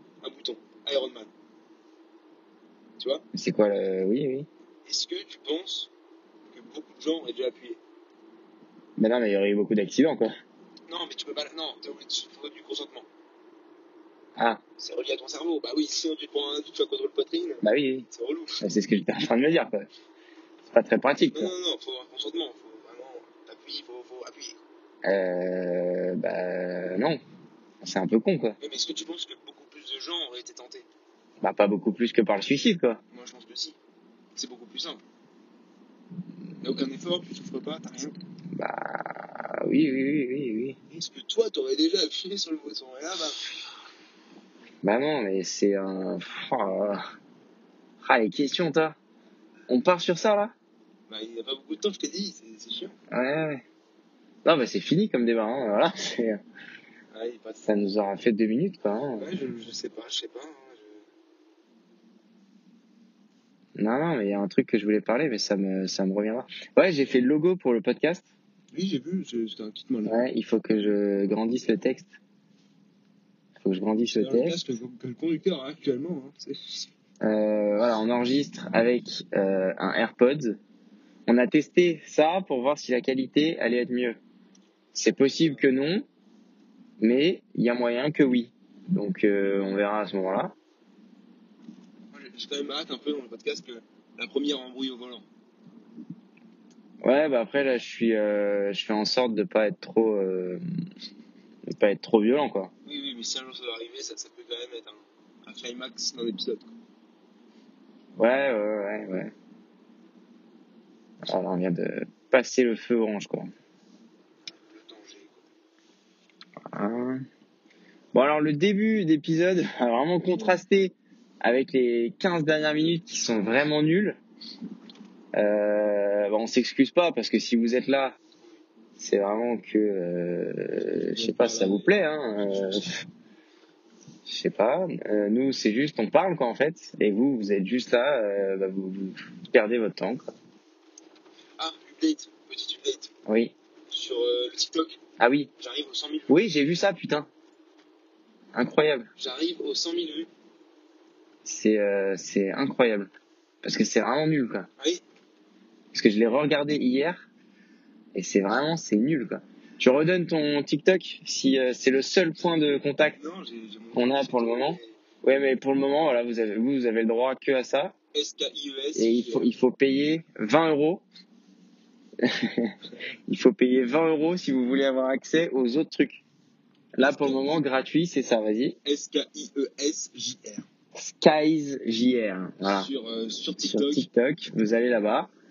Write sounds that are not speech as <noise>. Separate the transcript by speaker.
Speaker 1: Un bouton. Iron Man. Tu vois
Speaker 2: C'est quoi le. Oui, oui.
Speaker 1: Est-ce que tu penses que beaucoup de gens aient déjà appuyé
Speaker 2: Mais non, mais il y aurait eu beaucoup d'accidents, quoi.
Speaker 1: Non, mais tu peux pas. Non, t'as oublié de faut du consentement.
Speaker 2: Ah,
Speaker 1: C'est relié à ton cerveau. Bah oui, sinon tu te prends un, tu te fais contre le poitrine,
Speaker 2: bah oui, oui.
Speaker 1: c'est relou.
Speaker 2: Bah, C'est ce que j'étais en train de me dire, quoi. C'est pas très pratique,
Speaker 1: Non,
Speaker 2: quoi.
Speaker 1: non, non, faut un consentement. Faut vraiment. T'appuies, faut, faut appuyer.
Speaker 2: Euh. Bah. Non. C'est un peu con, quoi.
Speaker 1: Oui, mais est-ce que tu penses que beaucoup plus de gens auraient été tentés
Speaker 2: Bah, pas beaucoup plus que par le suicide, quoi.
Speaker 1: Moi, je pense que si. C'est beaucoup plus simple. T'as aucun effort, tu souffres pas, t'as rien.
Speaker 2: Bah. Oui, oui, oui, oui, oui.
Speaker 1: Est-ce que toi, t'aurais déjà appuyé sur le bouton Et là, bah.
Speaker 2: Bah non, mais c'est un. Oh là là. Ah, les questions, toi. On part sur ça, là
Speaker 1: bah, il n'y a pas beaucoup de temps, je t'ai dit, c'est c'est chiant.
Speaker 2: Ouais, ouais. Non, bah c'est fini comme débat. Hein. Voilà, c'est-
Speaker 1: Ouais, Ah, il passe.
Speaker 2: ça nous aura fait deux minutes, quoi. hein.
Speaker 1: Ouais, je, je sais pas, je sais pas. hein, je-
Speaker 2: Non, non, mais il y a un truc que je voulais parler, mais ça me, ça me reviendra. Ouais, j'ai fait le logo pour le podcast.
Speaker 1: Oui, j'ai vu, c'est- c'était un kit mal.
Speaker 2: Ouais, il faut que je grandisse le texte. Il faut que je grandisse le
Speaker 1: C'est un
Speaker 2: texte.
Speaker 1: casque que, que le conducteur a actuellement. Hein. C'est- <laughs>
Speaker 2: Euh, voilà, on enregistre avec euh, un AirPods. On a testé ça pour voir si la qualité allait être mieux. C'est possible que non, mais il y a moyen que oui. Donc euh, on verra à ce moment-là.
Speaker 1: Moi, j'ai- J'ai quand même hâte un peu dans le podcast que la première embrouille au volant.
Speaker 2: Ouais, bah après là, je suis, euh, je fais en sorte de pas être trop, euh, de pas être trop violent quoi.
Speaker 1: Oui, oui, mais si un jour ça doit arriver, ça, ça peut quand même être un, un climax d'un épisode. quoi.
Speaker 2: Ouais, ouais, ouais, ouais. Alors là, on vient de passer le feu orange quoi.
Speaker 1: Le danger. quoi.
Speaker 2: Hein. Bon, alors le début d'épisode a vraiment contrasté avec les 15 dernières minutes qui sont vraiment nulles. Euh, bah, on s'excuse pas parce que si vous êtes là, c'est vraiment que euh, je sais pas si ça vous plaît. Hein, euh, je sais pas. Euh, nous, c'est juste on parle quoi en fait. Et vous, vous êtes juste là, euh, bah, vous, vous perdez votre temps. Quoi.
Speaker 1: Ah, update, petite update.
Speaker 2: Oui.
Speaker 1: Sur euh, le TikTok,
Speaker 2: Ah oui.
Speaker 1: j'arrive aux 100 000 vues.
Speaker 2: Oui, j'ai vu ça, putain. Incroyable.
Speaker 1: J'arrive aux 100 000 vues.
Speaker 2: c'est euh, c'est incroyable parce que c'est vraiment nul quoi
Speaker 1: Oui.
Speaker 2: parce que je l'ai regardé hier et c'est vraiment c'est nul quoi tu redonnes ton TikTok si euh, c'est le seul point de contact
Speaker 1: Non, j'ai j'ai mon.
Speaker 2: On a pour le moment. ouais mais pour le moment voilà vous avez vous, vous avez le droit que à ça
Speaker 1: SKIES.
Speaker 2: et il faut il faut payer 20 euros <laughs> il faut payer 20 euros si vous voulez avoir accès aux autres trucs là pour le moment gratuit c'est ça vas-y
Speaker 1: SKIESJR.
Speaker 2: Skies JR voilà
Speaker 1: Sur, euh, sur
Speaker 2: Ah. sur
Speaker 1: TikTok.
Speaker 2: TikTok, vous allez là-bas